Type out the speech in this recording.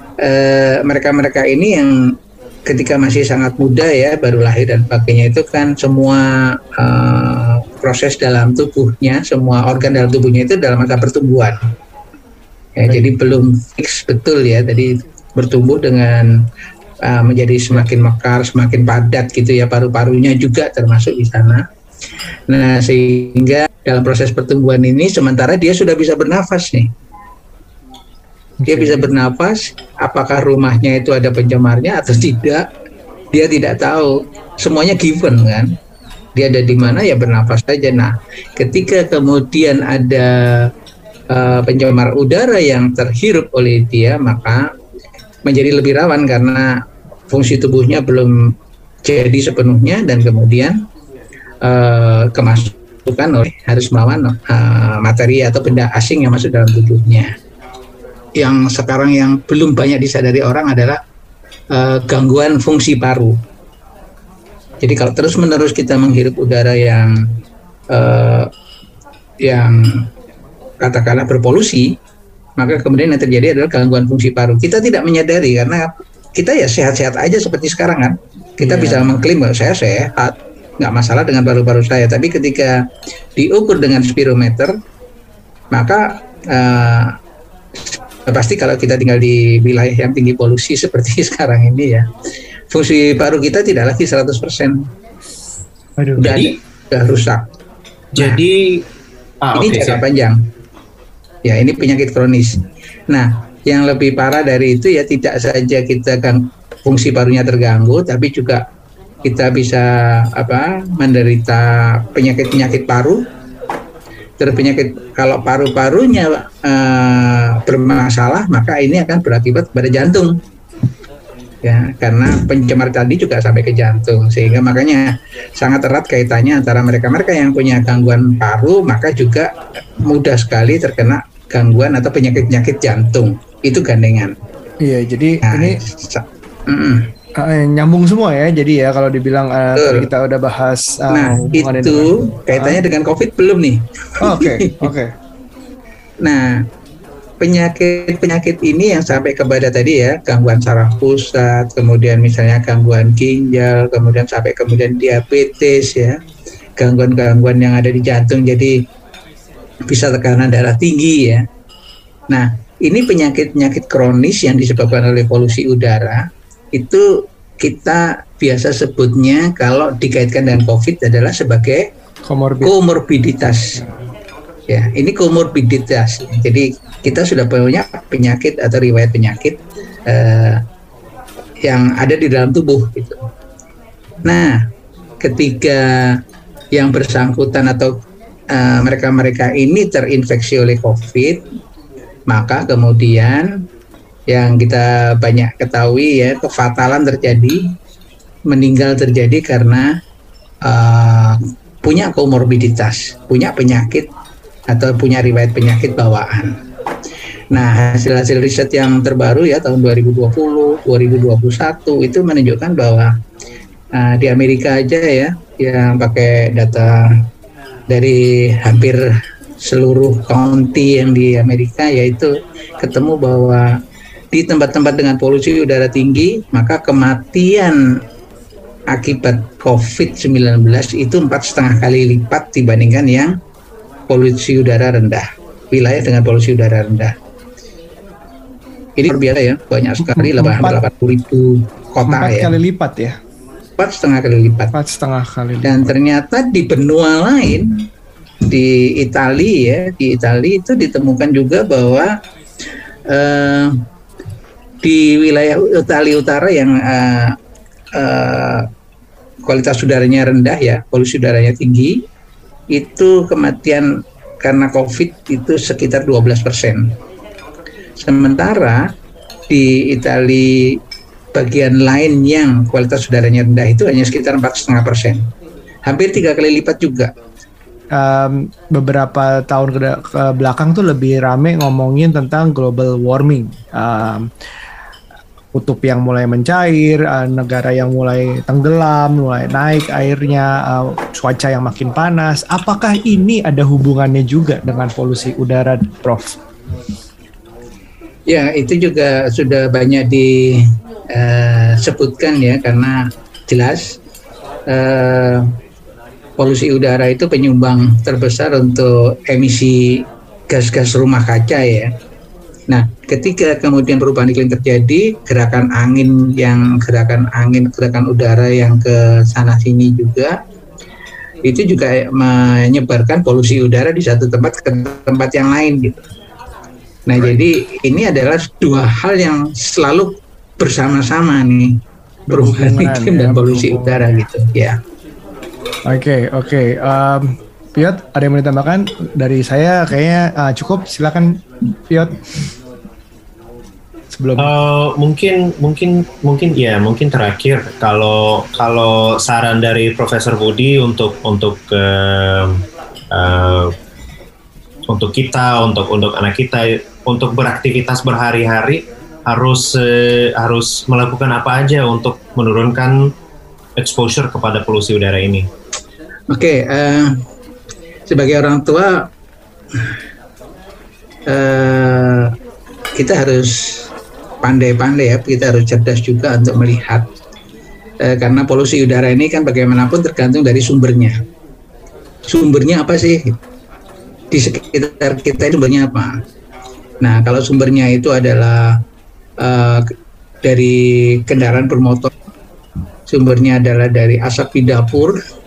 mereka-mereka uh, ini yang ketika masih sangat muda ya baru lahir dan sebagainya itu kan semua uh, proses dalam tubuhnya semua organ dalam tubuhnya itu dalam masa pertumbuhan Ya, jadi belum fix betul ya. Tadi bertumbuh dengan uh, menjadi semakin mekar, semakin padat gitu ya paru-parunya juga termasuk di sana. Nah sehingga dalam proses pertumbuhan ini sementara dia sudah bisa bernafas nih. Dia bisa bernafas, apakah rumahnya itu ada pencemarnya atau tidak, dia tidak tahu. Semuanya given kan. Dia ada di mana ya bernafas saja. Nah, ketika kemudian ada uh, pencemar udara yang terhirup oleh dia maka menjadi lebih rawan karena fungsi tubuhnya belum jadi sepenuhnya dan kemudian uh, kemasukan oleh harus melawan uh, materi atau benda asing yang masuk dalam tubuhnya. Yang sekarang yang belum banyak disadari orang adalah uh, gangguan fungsi paru. Jadi kalau terus menerus kita menghirup udara yang uh, yang katakanlah berpolusi, maka kemudian yang terjadi adalah gangguan fungsi paru. Kita tidak menyadari karena kita ya sehat-sehat aja seperti sekarang kan. Kita yeah. bisa mengklaim bahwa saya sehat, nggak masalah dengan paru-paru saya. Tapi ketika diukur dengan spirometer, maka uh, pasti kalau kita tinggal di wilayah yang tinggi polusi seperti sekarang ini ya, fungsi paru kita tidak lagi 100%. Aduh, udah, jadi, udah rusak. Jadi nah, ah, ini okay, jangka panjang. Ya, ini penyakit kronis. Nah, yang lebih parah dari itu ya tidak saja kita kan fungsi parunya terganggu, tapi juga kita bisa apa menderita penyakit-penyakit paru. Terus penyakit kalau paru-parunya uh, bermasalah, maka ini akan berakibat pada jantung. Ya, karena pencemar tadi juga sampai ke jantung, sehingga makanya sangat erat kaitannya antara mereka-mereka yang punya gangguan paru, maka juga mudah sekali terkena gangguan atau penyakit-penyakit jantung itu gandengan. Iya, jadi nah, ini mm, uh, nyambung semua ya. Jadi ya kalau dibilang uh, tadi kita udah bahas uh, Nah, itu dengan, kaitannya uh, dengan Covid belum nih? Oke, oh, oke. Okay, okay. nah, penyakit-penyakit ini yang sampai kepada tadi ya, gangguan saraf pusat, kemudian misalnya gangguan ginjal, kemudian sampai kemudian diabetes ya, gangguan-gangguan yang ada di jantung. Jadi bisa tekanan darah tinggi ya. Nah, ini penyakit-penyakit kronis yang disebabkan oleh polusi udara itu kita biasa sebutnya kalau dikaitkan dengan COVID adalah sebagai Komorbid. komorbiditas. Ya, ini komorbiditas. Jadi kita sudah punya penyakit atau riwayat penyakit eh, yang ada di dalam tubuh gitu. Nah, ketika yang bersangkutan atau Eh, mereka-mereka uh, ini terinfeksi oleh COVID, maka kemudian yang kita banyak ketahui ya kefatalan terjadi, meninggal terjadi karena uh, punya komorbiditas, punya penyakit atau punya riwayat penyakit bawaan. Nah, hasil-hasil riset yang terbaru ya tahun 2020, 2021 itu menunjukkan bahwa uh, di Amerika aja ya yang pakai data dari hampir seluruh county yang di Amerika yaitu ketemu bahwa di tempat-tempat dengan polusi udara tinggi maka kematian akibat COVID-19 itu empat setengah kali lipat dibandingkan yang polusi udara rendah wilayah dengan polusi udara rendah ini luar biasa ya banyak sekali hampir 80 ribu kota empat ya kali lipat ya empat setengah kali lipat. Empat setengah kali. Lipat. Dan ternyata di benua lain di Italia ya di Italia itu ditemukan juga bahwa uh, di wilayah Italia Utara yang uh, uh, kualitas udaranya rendah ya, polusi udaranya tinggi, itu kematian karena COVID itu sekitar 12 persen. Sementara di Italia bagian lain yang kualitas udaranya rendah itu hanya sekitar empat setengah persen, hampir tiga kali lipat juga. Um, beberapa tahun ke, ke belakang tuh lebih rame ngomongin tentang global warming. Um, kutub yang mulai mencair, uh, negara yang mulai tenggelam, mulai naik airnya, uh, cuaca yang makin panas. Apakah ini ada hubungannya juga dengan polusi udara, Prof? Ya, itu juga sudah banyak disebutkan uh, ya, karena jelas uh, polusi udara itu penyumbang terbesar untuk emisi gas-gas rumah kaca ya Nah, ketika kemudian perubahan iklim terjadi, gerakan angin yang gerakan angin, gerakan udara yang ke sana sini juga itu juga menyebarkan polusi udara di satu tempat ke tempat yang lain gitu. Nah, jadi ini adalah dua hal yang selalu bersama-sama nih perubahan iklim ya, dan polusi berhubungan. udara gitu ya. Oke, okay, oke. Okay. Um, Piot, ada yang mau ditambahkan dari saya kayaknya uh, cukup. Silakan Piot sebelum uh, mungkin mungkin mungkin ya mungkin terakhir kalau kalau saran dari Profesor Budi untuk untuk uh, uh, untuk kita untuk untuk anak kita untuk beraktivitas berhari-hari harus uh, harus melakukan apa aja untuk menurunkan exposure kepada polusi udara ini. Oke, okay, uh, sebagai orang tua uh, kita harus pandai-pandai ya kita harus cerdas juga untuk melihat. E, karena polusi udara ini kan bagaimanapun tergantung dari sumbernya. Sumbernya apa sih? Di sekitar kita itu sumbernya apa? Nah kalau sumbernya itu adalah e, dari kendaraan bermotor sumbernya adalah dari asap di dapur